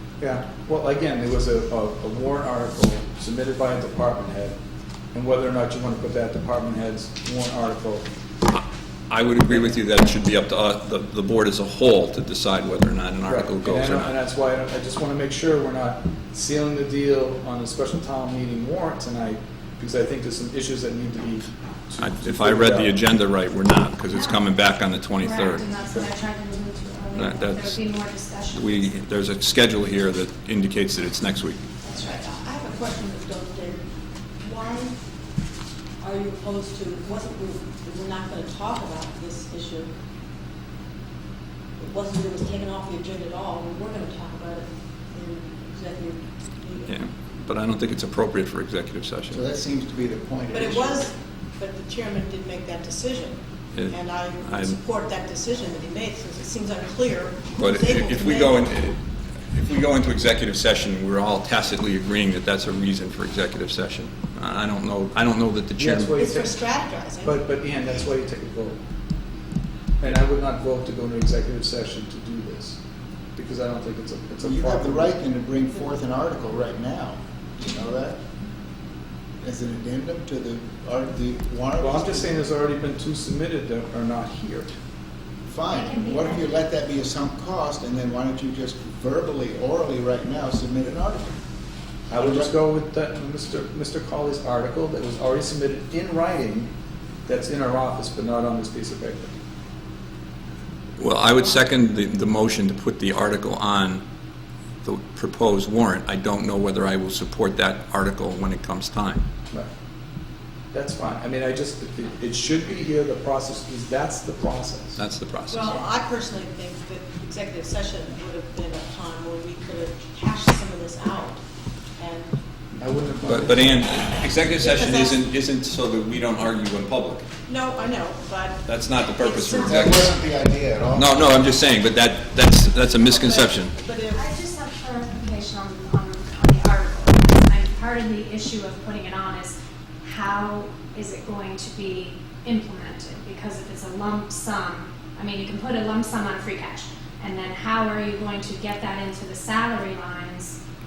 Yeah, well, again, there was a, a a warrant article submitted by a department head, and whether or not you want to put that department head's warrant article I would agree with you that it should be up to us, the, the board as a whole to decide whether or not an Right, article and I goes or don't- And not. that's why I I just want to make sure we're not sealing the deal on a special town meeting warrant tonight, because I think there's some issues that need to be. to- I- to If I figured read the out. agenda right, we're not, because it's coming back on the Correct, 23rd. and that's what I tried to allude to That- earlier. that's- There'd be more discussion. We, there's a schedule here that indicates that it's next week. That's right. I I have a question, Dr. David. Why are you opposed to, wasn't, we we're not going to talk about this issue? It wasn't, it was taken off the agenda at all. We were going to talk about it in executive Yeah, meeting. but I don't think it's appropriate for executive So session. that seems to be the point. of But it issue. was, but the chairman did make that decision. Yeah, And I I'm- support that decision that he made since it seems unclear. who But was able if to we make go it. into, if we go into executive session, we're all tacitly agreeing that that's a reason for executive session. I I don't know, I don't know that the Yeah, that's chairman. what- It's for strategizing. But, but Ann, that's why you take a vote. And I would not vote to go into executive session to do this, because I don't think it's a, it's a. You have the proper- right then to bring forth an article right now, you know that? As an addendum to the, art the warrant. Well, I'm just saying there's already been two submitted that are not here. Fine, what if you let that be a sunk cost, and then why don't you just verbally, orally, right now, submit an article? I would just go with that, Mr. Mr. Colley's article that was already submitted in writing, that's in our office, but not on this piece of paper. Well, I would second the, the motion to put the article on the proposed warrant. I don't know whether I will support that article when it comes time. Right. That's fine. I mean, I just, it, it should be here, the process is, that's the process. That's the process. Well, I personally think that executive session would have been a time where we could have hashed some of this out. And I wouldn't have. But, but Ann, executive session Because that's- isn't, isn't so that we don't argue in public. no, I know, but That's not the purpose for It's- That executive. session. wasn't the idea at all. No, no, I'm just saying, but that, that's, that's a misconception. But I if, just have clarification on, on, on the article. And part of the issue of putting it on is how is it going to be implemented? Because if it's a lump sum, I mean, you can put a lump sum on free cash. And then how are you going to get that into the salary lines